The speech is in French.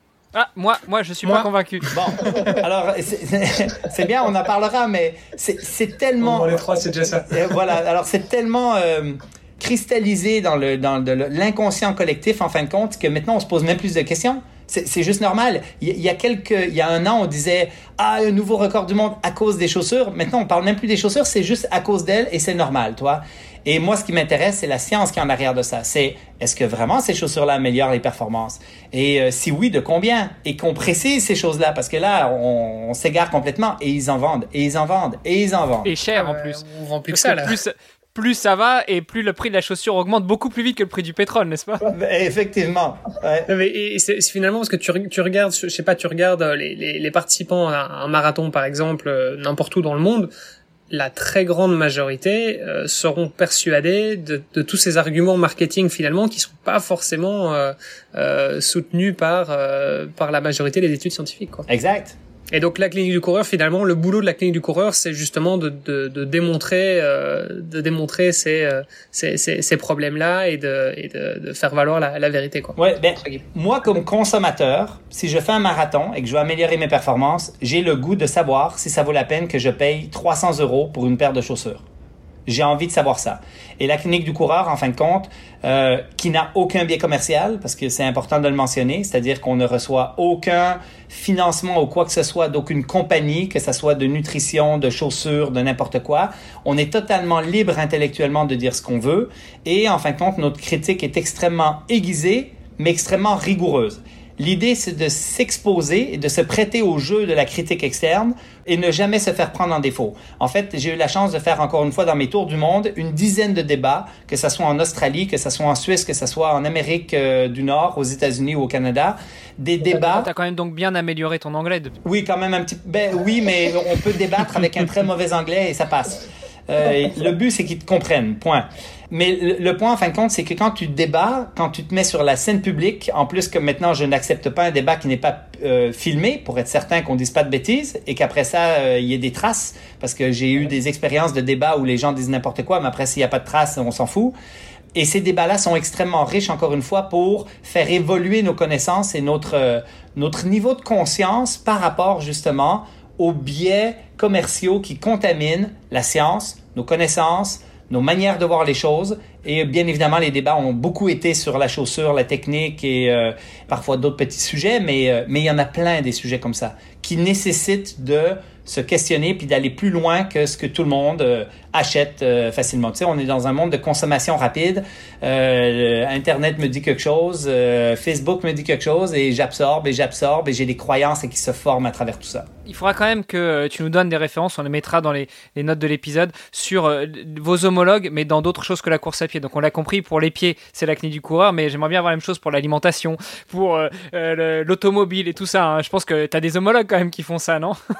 Ah, moi, moi, je suis pas convaincu. Bon, alors c'est bien, on en parlera, mais c'est tellement. On les trois, c'est déjà ça. Voilà, alors c'est tellement euh, cristallisé dans le dans l'inconscient collectif en fin de compte que maintenant on se pose même plus de questions. C'est juste normal. Il y, a quelques, il y a un an, on disait ah un nouveau record du monde à cause des chaussures. Maintenant, on parle même plus des chaussures, c'est juste à cause d'elles et c'est normal, toi. Et moi, ce qui m'intéresse, c'est la science qui est en arrière de ça. C'est est-ce que vraiment ces chaussures-là améliorent les performances? Et euh, si oui, de combien? Et qu'on précise ces choses-là parce que là, on, s'égare complètement et ils en vendent et ils en vendent et ils en vendent. Et cher en plus. on vend plus que ça là. Plus, plus ça va et plus le prix de la chaussure augmente beaucoup plus vite que le prix du pétrole, n'est-ce pas? Effectivement. Ouais. Mais, et c'est finalement parce que tu, tu regardes, je sais pas, tu regardes les, les, les participants à un marathon par exemple, euh, n'importe où dans le monde, la très grande majorité euh, seront persuadés de, de, tous ces arguments marketing finalement qui sont pas forcément euh, euh, soutenus par par la majorité des études scientifiques. Quoi. Exact. Et donc la clinique du coureur, finalement, le boulot de la clinique du coureur, c'est justement de, de, de démontrer, euh, de démontrer ces, euh, ces, ces, ces problèmes-là et, de, et de, de, faire valoir la, la vérité. Quoi. Ouais, ben, moi, comme consommateur, si je fais un marathon et que je veux améliorer mes performances, j'ai le goût de savoir si ça vaut la peine que je paye 300 euros pour une paire de chaussures. J'ai envie de savoir ça. Et la clinique du coureur, en fin de compte, euh, qui n'a aucun biais commercial, parce que c'est important de le mentionner, c'est-à-dire qu'on ne reçoit aucun financement ou quoi que ce soit d'aucune compagnie, que ce soit de nutrition, de chaussures, de n'importe quoi. On est totalement libre intellectuellement de dire ce qu'on veut. Et en fin de compte, notre critique est extrêmement aiguisée, mais extrêmement rigoureuse. L'idée, c'est de s'exposer et de se prêter au jeu de la critique externe et ne jamais se faire prendre en défaut. En fait, j'ai eu la chance de faire encore une fois dans mes tours du monde une dizaine de débats, que ce soit en Australie, que ce soit en Suisse, que ce soit en Amérique euh, du Nord, aux États-Unis ou au Canada. Des débats. Tu as quand même donc bien amélioré ton anglais depuis. Oui, quand même un petit Ben oui, mais on peut débattre avec un très mauvais anglais et ça passe. Euh, le but, c'est qu'ils te comprennent. Point. Mais le, point, en fin de compte, c'est que quand tu débats, quand tu te mets sur la scène publique, en plus que maintenant, je n'accepte pas un débat qui n'est pas euh, filmé pour être certain qu'on dise pas de bêtises et qu'après ça, euh, il y ait des traces, parce que j'ai eu des expériences de débat où les gens disent n'importe quoi, mais après, s'il n'y a pas de traces, on s'en fout. Et ces débats-là sont extrêmement riches, encore une fois, pour faire évoluer nos connaissances et notre, euh, notre niveau de conscience par rapport justement aux biais commerciaux qui contaminent la science, nos connaissances, nos manières de voir les choses. Et bien évidemment, les débats ont beaucoup été sur la chaussure, la technique et euh, parfois d'autres petits sujets, mais, euh, mais il y en a plein des sujets comme ça qui nécessitent de se questionner puis d'aller plus loin que ce que tout le monde euh, achète facilement. Tu sais, on est dans un monde de consommation rapide. Internet me dit quelque chose, Facebook me dit quelque chose et j'absorbe et j'absorbe et j'ai des croyances qui se forment à travers tout ça. Il faudra quand même que tu nous donnes des références, on les mettra dans les, les notes de l'épisode, sur vos homologues, mais dans d'autres choses que la course à pied. Donc on l'a compris, pour les pieds, c'est la clinique du coureur, mais j'aimerais bien avoir la même chose pour l'alimentation, pour l'automobile et tout ça. Hein. Je pense que tu as des homologues quand même qui font ça, non?